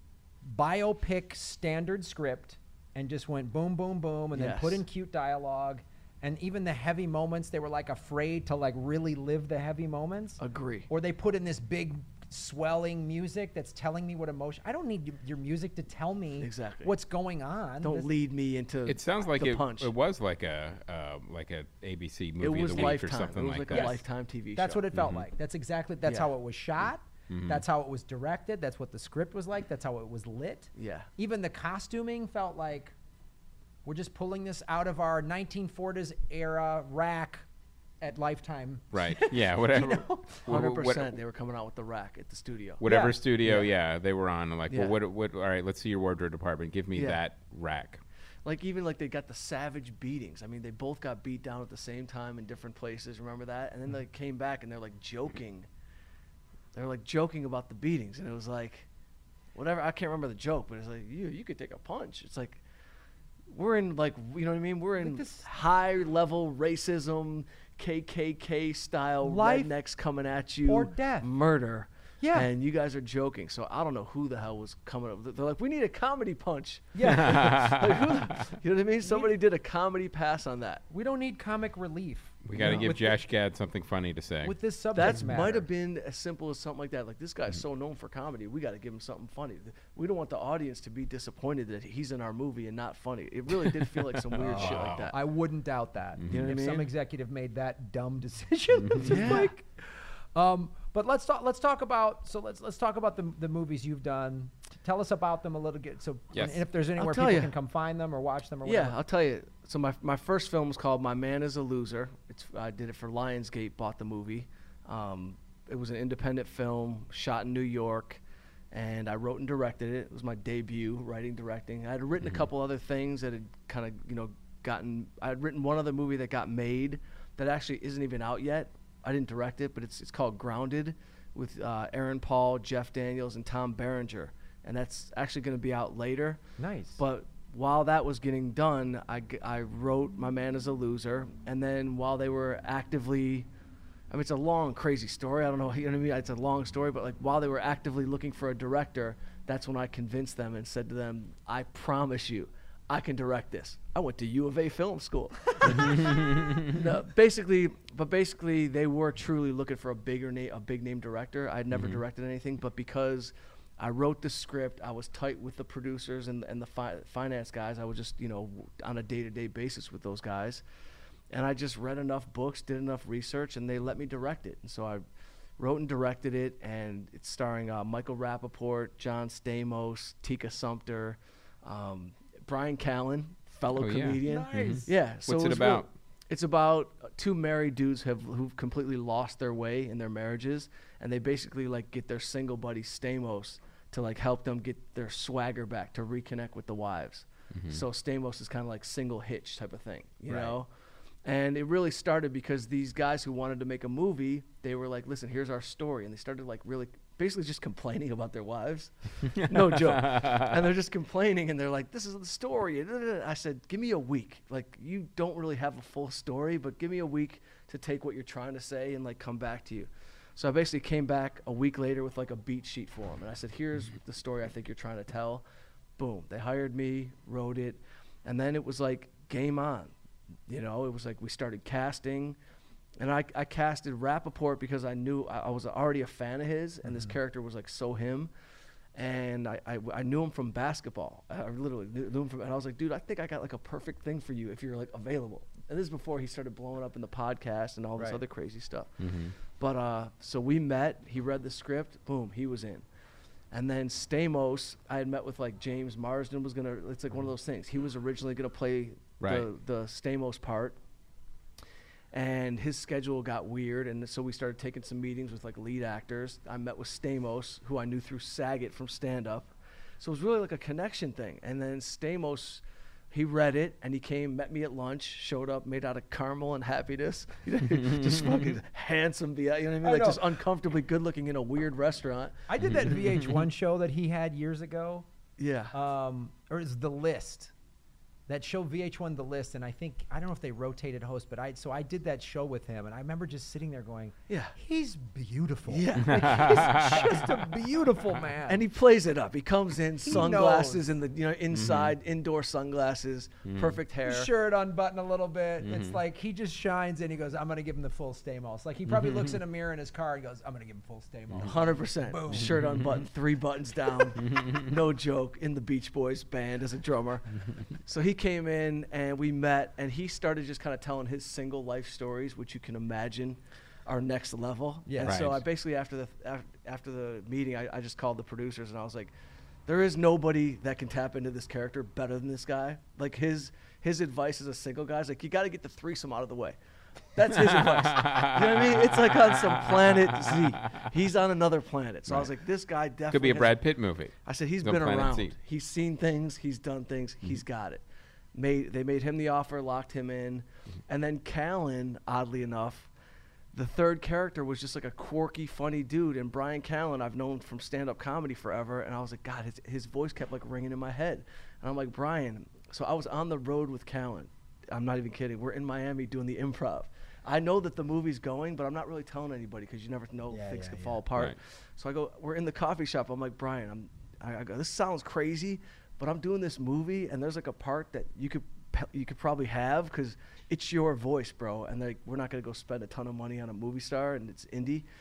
biopic standard script and just went boom, boom, boom, and then put Yes. in cute dialogue. And even the heavy moments, they were like afraid to like really live the heavy moments. Agree. Or they put in this big swelling music that's telling me what emotion. I don't need y- your music to tell me Exactly. what's going on. Don't This- lead me into. it sounds like the it, punch. it was like a um, like a ABC movie It of was the week lifetime. or something it was like, like, a that. lifetime TV That's show. what it felt like. That's exactly that's Mm-hmm. Yeah. Mm-hmm. how it was shot. That's how it was directed. That's what the script was like. That's how it was lit. Yeah. Even the costuming felt like we're just pulling this out of our 1940s era rack at Lifetime. Right. Yeah. Whatever. wh- wh- what- Hundred percent. They were coming out with the rack at the studio. whatever Yeah. studio, yeah. they were on. Like, Yeah. well, what, what? All right, let's see your wardrobe department. Give me Yeah. that rack. Like even like they got the savage beatings. I mean, they both got beat down at the same time in different places. Remember that? And then they came back and they're like joking. They were like joking about the beatings, and it was like, whatever. I can't remember the joke, but it's like you you could take a punch. It's like we're in like you know what I mean. We're in this- high level racism, KKK style Life rednecks coming at you or death. murder. Yeah. And you guys are joking, so I don't know who the hell was coming up. They're like, we need a comedy punch. Yeah. Like, who the- you know what I mean? Somebody did a comedy pass on that. we don't need comic relief. We got to No. give with Josh Gad something funny to say. The, with this subject That matter. might have been as simple as something like that. Like this guy's so known for comedy, we got to give him something funny. Th- We don't want the audience to be disappointed that he's in our movie and not funny. It really did feel like some weird shit like that. I wouldn't doubt that. You know what I if some mean? executive made that dumb decision, it's just Yeah. like. Um, but let's talk. Let's talk about. So let's let's talk about the the movies you've done. T- Tell us about them a little bit. So Yes. and if there's anywhere tell people ya. can come find them or watch them or Yeah, whatever. I'll tell you. So my my first film was called My Man Is a Loser. It's I did it for Lionsgate. Bought the movie. Um, it was an independent film shot in New York, and I wrote and directed it. It was my debut writing directing. I had written a couple other things that had kind of you know gotten. I had written one other movie that got made that actually isn't even out yet. I didn't direct it, but it's it's called Grounded with uh, Aaron Paul, Jeff Daniels, and Tom Berenger, and that's actually going to be out later. Nice. But while that was getting done, I, g- I wrote My Man is a Loser. And then while they were actively, I mean, it's a long, crazy story. I don't know, you know what I mean? It's a long story, but like while they were actively looking for a director, that's when I convinced them and said to them, I promise you, I can direct this. I went to U of A film school. no, Mm-hmm. basically, but basically, they were truly looking for a bigger name, a big name director. I'd Mm-hmm. never directed anything, but because I wrote the script, I was tight with the producers and and the fi- finance guys. I was just you know w- on a day to day basis with those guys, and I just read enough books, did enough research, and they let me direct it. And so I wrote and directed it, and it's starring uh, Michael Rappaport, John Stamos, Tika Sumpter, um, Brian Callen, fellow Oh, yeah. comedian. Nice. Yeah. Mm-hmm. So What's it was real- about? it's about uh, two married dudes have who've completely lost their way in their marriages, and they basically like get their single buddy Stamos to like help them get their swagger back to reconnect with the wives. Mm-hmm. So Stamos is kind of like single hitch type of thing, you Right. know. And it really started because these guys who wanted to make a movie, they were like, "Listen, here's our story," and they started like really basically just complaining about their wives. no joke. And they're just complaining, and they're like, "This is the story." and da, da, da." I said, "Give me a week. Like, you don't really have a full story, but give me a week to take what you're trying to say and like come back to you." So I basically came back a week later with like a beat sheet for them, and I said, "Here's the story I think you're trying to tell." Boom. They hired me, wrote it, and then it was like game on. You know, it was like we started casting. And I, I casted Rappaport because I knew I, I was already a fan of his, and this character was like so him. And I, I, I knew him from basketball. I I literally knew knew him from, and I was like, dude, I think I got like a perfect thing for you if you're like available. And this is before he started blowing up in the podcast and all this Right. other crazy stuff. But uh, so we met. He read the script. Boom, he was in. And then Stamos, I had met with like James Marsden was gonna. It's like one of those things. He was originally gonna play the, Right. the Stamos part, and his schedule got weird and so we started taking some meetings with like lead actors i met with stamos who i knew through saget from stand up so it was really like a connection thing and then stamos he read it and he came met me at lunch showed up made out of caramel and happiness just fucking handsome be you know what i mean I like know. just uncomfortably good looking in a weird restaurant I did Mm-hmm. that VH1 show that he had years ago. yeah um, or is the list that show VH1 the list and I think I don't know if they rotated hosts but I so I did that show with him and I remember just sitting there going Yeah. he's beautiful Yeah. Like, he's just a beautiful man and he plays it up. He comes in He sunglasses in the you know inside indoor sunglasses, perfect hair. his shirt unbuttoned a little bit Mm-hmm. it's like he just shines and he goes I'm gonna give him the full Stamos like he probably looks Mm-hmm. in a mirror in his car and goes I'm gonna give him full Stamos Hundred percent. Boom. Shirt unbuttoned, three buttons down. no joke. In the Beach Boys band as a drummer. so he came in and we met, and he started just kind of telling his single life stories, which you can imagine are next level. Yeah. And so Right. I basically after the af- after the meeting, I, I just called the producers and I was like, "There is nobody that can tap into this character better than this guy. Like his his advice as a single guy is like, you got to get the threesome out of the way." That's his advice. you know what I mean? It's like on some planet Z. He's on another planet. So I was like, this guy definitely Could be a has- Brad Pitt movie. I said he's No been Planet around. Z. He's seen things. He's done things. He's got it. Made they made him the offer, locked him in, and then Callan, oddly enough, the third character was just like a quirky, funny dude. And Brian Callan, I've known from stand-up comedy forever, and I was like, God, his his voice kept like ringing in my head, and I'm like, Brian. So I was on the road with Callan. I'm not even kidding. We're in Miami doing the improv. I know that the movie's going, but I'm not really telling anybody because you never know Yeah, things yeah, could yeah. fall apart. Right. So I go, we're in the coffee shop. I'm like, Brian, I'm, I, I go, this sounds crazy, but I'm doing this movie, and there's like a part that you could, pe- you could probably have because it's your voice, bro. And like, we're not gonna go spend a ton of money on a movie star, and it's indie.